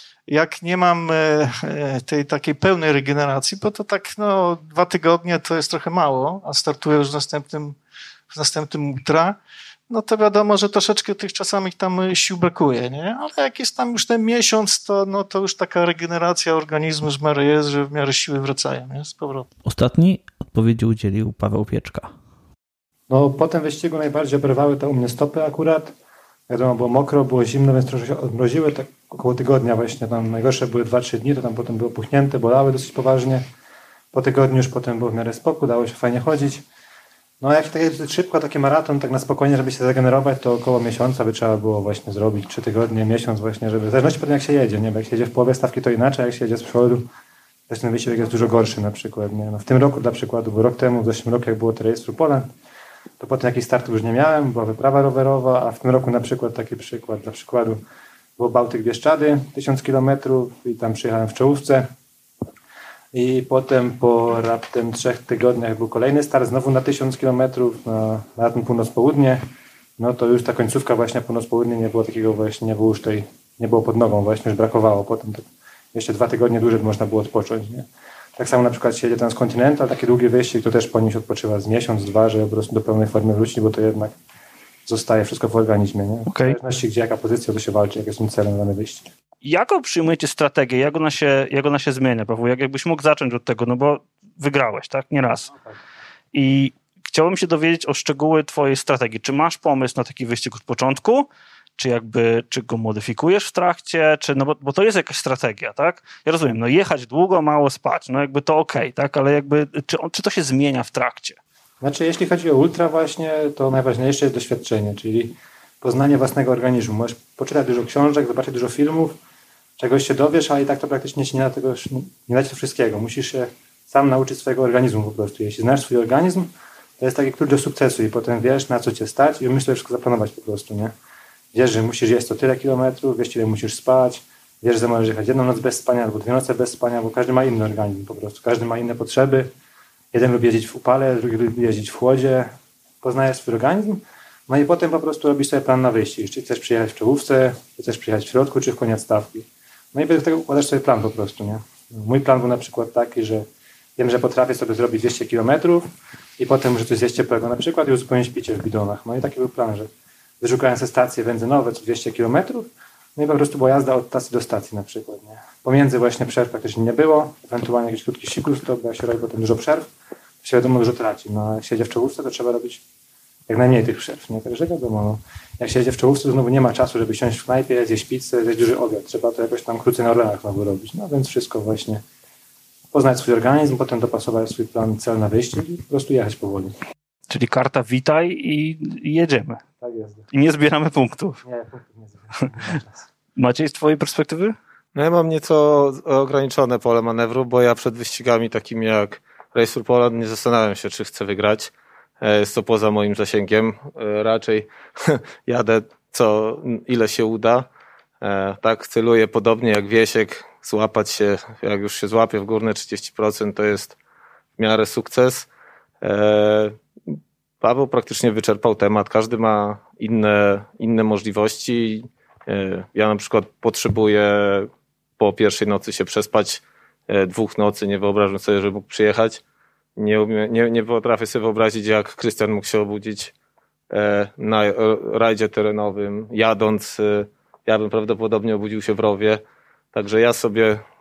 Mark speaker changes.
Speaker 1: jak nie mam e, tej takiej pełnej regeneracji, bo to tak no, dwa tygodnie to jest trochę mało, a startuję już w następnym, w następnym ultra, no to wiadomo, że troszeczkę tych czasami tam sił brakuje, nie? Ale jak jest tam już ten miesiąc, to, no, to już taka regeneracja organizmu w miarę jest, że w miarę siły wracają, nie? Z powrotem.
Speaker 2: Ostatni odpowiedzi udzielił Paweł Pieczka.
Speaker 3: No po tym wyścigu najbardziej oberwały te u mnie stopy akurat. Wiadomo, było mokro, było zimno, więc troszkę się odmroziły, tak około tygodnia właśnie, tam najgorsze były 2-3 dni, to tam potem było puchnięte, bolały dosyć poważnie. Po tygodniu już potem było w miarę spokój, dało się fajnie chodzić. No jak tak szybko, taki maraton, tak na spokojnie, żeby się zregenerować, to około miesiąca by trzeba było właśnie zrobić, trzy tygodnie, miesiąc właśnie, żeby, w zależności potem jak się jedzie, nie? Bo jak się jedzie w połowie stawki to inaczej, jak się jedzie z przodu, to ten wysiłek jest dużo gorszy na przykład, nie? No w tym roku dla przykładu, bo rok temu, w zeszłym roku jak było to rejestru Poland, to potem jakichś startów już nie miałem, była wyprawa rowerowa, a w tym roku na przykład taki przykład, dla przykładu było Bałtyk Bieszczady, 1000 kilometrów i tam przyjechałem w czołówce, i potem po raptem trzech tygodniach był kolejny start, znowu na 1000 km na maraton północ-południe. No to już ta końcówka właśnie północ-południe nie było takiego właśnie, nie było już tej, nie było pod nogą, właśnie już brakowało. Potem to jeszcze dwa tygodnie dłużej można było odpocząć. Nie? Tak samo na przykład się jedzie Transkontynental, taki długi wyścig, to też po nim się odpoczywa z miesiąc, dwa, żeby po prostu do pełnej formy wrócić, bo to jednak zostaje wszystko w organizmie. Nie? Okay. W zależności gdzie jaka pozycja, to się walczy, jak jest celem dany wyścig.
Speaker 4: Jaką przyjmujecie strategię? Jak ona się, jak ona się zmienia, Paweł? Jak, jakbyś mógł zacząć od tego, no bo wygrałeś, tak? Nie raz. No tak. I chciałbym się dowiedzieć o szczegóły twojej strategii. Czy masz pomysł na taki wyścig od początku? Czy jakby, czy go modyfikujesz w trakcie? Czy, no bo, bo to jest jakaś strategia, tak? Ja rozumiem, no jechać długo, mało spać, no jakby to okej, okay, tak? Ale jakby, czy, czy to się zmienia w trakcie?
Speaker 3: Znaczy, jeśli chodzi o ultra właśnie, to najważniejsze jest doświadczenie, czyli poznanie własnego organizmu. Możesz poczytać dużo książek, zobaczyć dużo filmów, czegoś się dowiesz, ale i tak to praktycznie się nie da tego, nie da to wszystkiego. Musisz się sam nauczyć swojego organizmu po prostu. Jeśli znasz swój organizm, to jest taki klucz do sukcesu i potem wiesz, na co cię stać i myślę wszystko zaplanować po prostu, nie? Wiesz, że musisz jeść to tyle kilometrów, wiesz, ile musisz spać, wiesz, że możesz jechać jedną noc bez spania albo dwie noce bez spania, bo każdy ma inny organizm po prostu, każdy ma inne potrzeby. Jeden lubi jeździć w upale, drugi lubi jeździć w chłodzie. Poznajesz swój organizm, no i potem po prostu robisz sobie plan na wyjście. Czy chcesz przyjechać w czołówce, czy chcesz przyjechać w środku, czy w koniec stawki. No i według tego układasz sobie plan po prostu, nie? Mój plan był na przykład taki, że wiem, że potrafię sobie zrobić 200 km i potem muszę coś zjeść ciepłego na przykład i uzupełnić picie w bidonach. No i taki był plan, że wyszukałem sobie stacje benzynowe co 200 km no i po prostu była jazda od stacji do stacji na przykład, nie? Pomiędzy właśnie przerw praktycznie nie było, ewentualnie jakiś krótki sikus, to bo się robi potem dużo przerw, to się wiadomo dużo traci. No, jak się jedzie w czołówce, to trzeba robić jak najmniej tych przerw, nie? Także wiadomo, no, jak się w czołówce, to znowu nie ma czasu, żeby siąść w knajpie, zjeść pizzę, zjeść duży obiad. Trzeba to jakoś tam krócej na Orlenach znowu robić. No więc wszystko właśnie poznać swój organizm, potem dopasować swój plan, cel na wyjście i po prostu jechać powoli.
Speaker 4: Czyli karta witaj i jedziemy.
Speaker 3: Tak jest.
Speaker 4: I nie zbieramy punktów.
Speaker 3: Nie, punktów nie zbieram. Nie ma czasu.
Speaker 4: Maciej, z twojej perspektywy?
Speaker 5: No ja mam nieco ograniczone pole manewru, bo ja przed wyścigami takimi jak Race for Poland nie zastanawiam się, czy chcę wygrać. E, Jest to poza moim zasięgiem. E, Raczej jadę co ile się uda. E, Tak celuję podobnie jak Wiesiek, złapać się, jak już się złapię w górne 30%, to jest w miarę sukces. Paweł praktycznie wyczerpał temat. Każdy ma inne, inne możliwości. E, Ja na przykład potrzebuję po pierwszej nocy się przespać, e, dwóch nocy, nie wyobrażam sobie, że mógł przyjechać. Nie, nie, nie potrafię sobie wyobrazić, jak Krystian mógł się obudzić e, na rajdzie terenowym, jadąc. Ja bym prawdopodobnie obudził się w rowie. Także ja sobie